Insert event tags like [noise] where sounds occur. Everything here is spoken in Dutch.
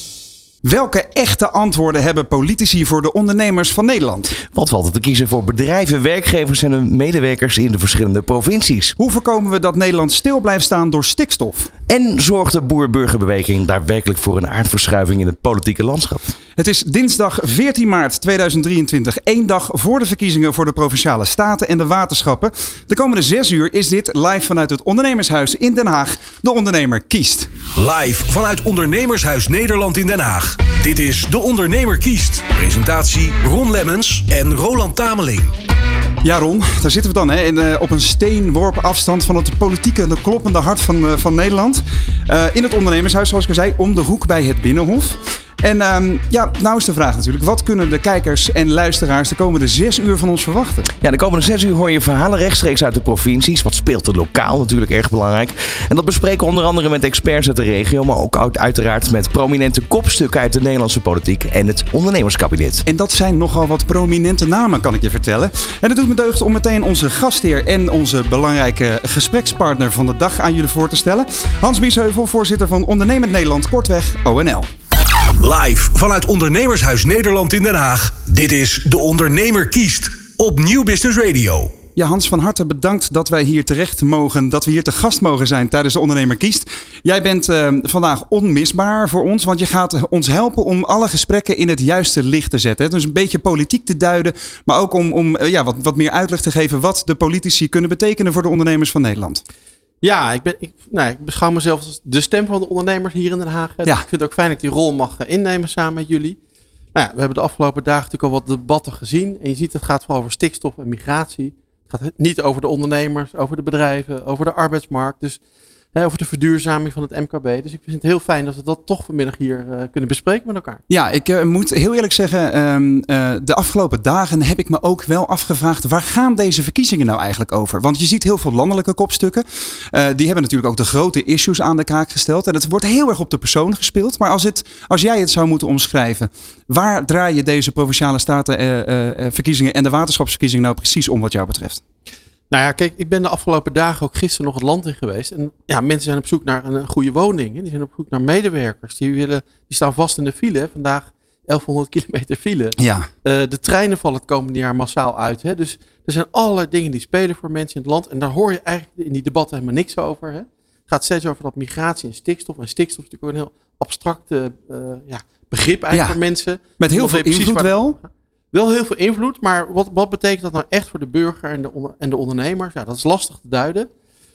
Welke echte antwoorden hebben politici voor de ondernemers van Nederland? Wat valt er te kiezen voor bedrijven, werkgevers en hun medewerkers in de verschillende provincies? Hoe voorkomen we dat Nederland stil blijft staan door stikstof? En zorgt de boer-burgerbeweging daadwerkelijk voor een aardverschuiving in het politieke landschap? Het is dinsdag 14 maart 2023, één dag voor de verkiezingen voor de provinciale staten en de waterschappen. De komende zes uur is dit live vanuit het Ondernemershuis in Den Haag. De ondernemer kiest. Live vanuit Ondernemershuis Nederland in Den Haag. Dit is De Ondernemer kiest. Presentatie Ron Lemmens en Roland Tameling. Ja, Ron, daar zitten we dan hè, in, eh, op een steenworp afstand van het politieke, de kloppende hart van, eh, van Nederland. Eh, in het ondernemershuis, zoals ik al zei, om de hoek bij het Binnenhof. En ehm, ja, nou is de vraag natuurlijk, wat kunnen de kijkers en luisteraars de komende zes uur van ons verwachten? Ja, de komende zes uur hoor je verhalen rechtstreeks uit de provincies. Wat speelt er lokaal natuurlijk erg belangrijk. En dat bespreken we onder andere met experts uit de regio, maar ook uit- uiteraard met prominente kopstukken uit de Nederlandse politiek en het ondernemerskabinet. En dat zijn nogal wat prominente namen, kan ik je vertellen. En het doet me deugd om meteen onze gastheer en onze belangrijke gesprekspartner van de dag aan jullie voor te stellen. Hans Biesheuvel, voorzitter van Ondernemend Nederland, kortweg ONL. Live vanuit Ondernemershuis Nederland in Den Haag. Dit is De Ondernemer kiest op Nieuw Business Radio. Ja, Hans, van harte bedankt dat wij hier terecht mogen, dat we hier te gast mogen zijn tijdens de Ondernemer Kiest. Jij bent eh, vandaag onmisbaar voor ons, want je gaat ons helpen om alle gesprekken in het juiste licht te zetten. Dus een beetje politiek te duiden, maar ook om, om eh, ja, wat, wat meer uitleg te geven wat de politici kunnen betekenen voor de ondernemers van Nederland. Ja, ik, ben, ik, nou, ik beschouw mezelf als de stem van de ondernemers hier in Den Haag. Ja. Ik vind het ook fijn dat ik die rol mag eh, innemen samen met jullie. Nou ja, we hebben de afgelopen dagen natuurlijk al wat debatten gezien. En je ziet het gaat vooral over stikstof en migratie. Het gaat niet over de ondernemers, over de bedrijven, over de arbeidsmarkt. Dus over de verduurzaming van het MKB. Dus ik vind het heel fijn dat we dat toch vanmiddag hier eh, kunnen bespreken met elkaar. Ja, ik eh, moet heel eerlijk zeggen, ehm, eh, de afgelopen dagen heb ik me ook wel afgevraagd, waar gaan deze verkiezingen nou eigenlijk over? Want je ziet heel veel landelijke kopstukken. Die hebben natuurlijk ook de grote issues aan de kaak gesteld. En het wordt heel erg op de persoon gespeeld. Maar als, het, als jij het zou moeten omschrijven, waar draaien deze provinciale staten eh, eh, eh, verkiezingen en de waterschapsverkiezingen nou precies om wat jou betreft? Nou ja, kijk, ik ben de afgelopen dagen ook gisteren nog het land in geweest. En ja, mensen zijn op zoek naar een, goede woning. Hè. Die zijn op zoek naar medewerkers. Die, willen, die staan vast in de file. Vandaag 1100 [laughs] kilometer file. Ja, Eh, de treinen vallen het komende jaar massaal uit. Hè? Dus er zijn allerlei dingen die spelen voor mensen in het land. En daar hoor je eigenlijk in die debatten helemaal niks over. Hè? Het gaat steeds over dat migratie en stikstof. En stikstof is natuurlijk ook een heel abstract eh, ja, begrip eigenlijk Ja. voor mensen. met heel veel invloed waar- wel. Wel heel veel invloed, maar wat, wat betekent dat nou echt voor de burger en de, onder- en de ondernemers? Ja, dat is lastig te duiden.